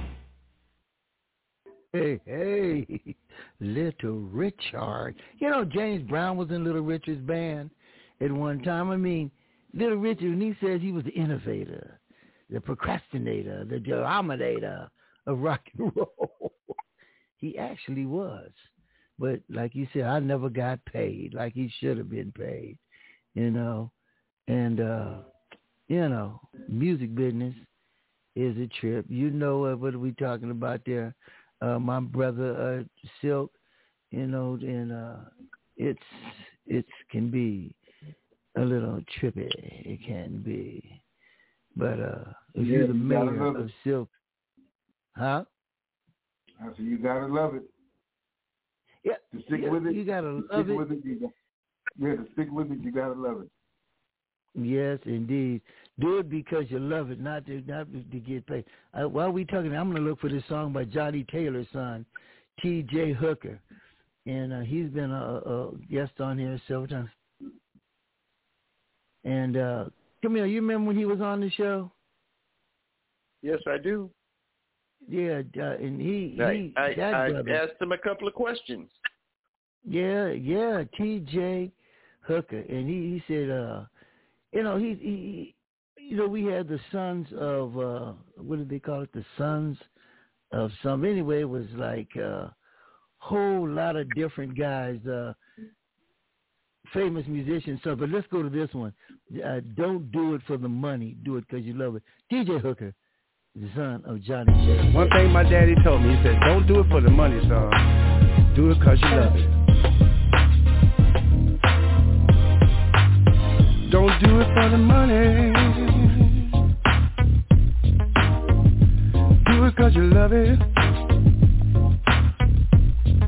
know, James Brown was in Little Richard's band at one time. I mean, Little Richard, and he says he was the innovator, the procrastinator, the denominator of rock and roll. he actually was. But like you said, I never got paid like he should have been paid, you know. And, uh, you know, music business is a trip. You know uh, what are we talking about there? Uh, my brother uh, Silk, you know, and uh, it's it can be a little trippy. It can be, but uh, if Yeah, you're the mayor of it. Silk, huh? I said you gotta love it. Yeah, To stick yeah, with it. you gotta to love stick it. with it. You got, yeah, to stick with it, you gotta love it. Yes, indeed. Do it because you love it, not to not to get paid. Uh, while we talking, I'm going to look for this song by Johnnie Taylor's son, T.J. Hooker, and uh, he's been a, a guest on here several times. And uh, Camille, you remember when he was on the show? Yes, I do. Yeah, uh, and he, I, he I, I asked him a couple of questions. Yeah, yeah, T.J. Hooker, and he he said, uh, you know, he he, you know, we had the sons of uh, what did they call it? The sons of some. Anyway, it was like a whole lot of different guys. Uh, famous musicians. So, but let's go to this one. Uh, don't do it for the money. Do it because you love it. T.J. Hooker, the son of Johnny. Taylor. One thing my daddy told me, he said, don't do it for the money, son. Do it because you love it. Don't do it for the money. Do it because you love it.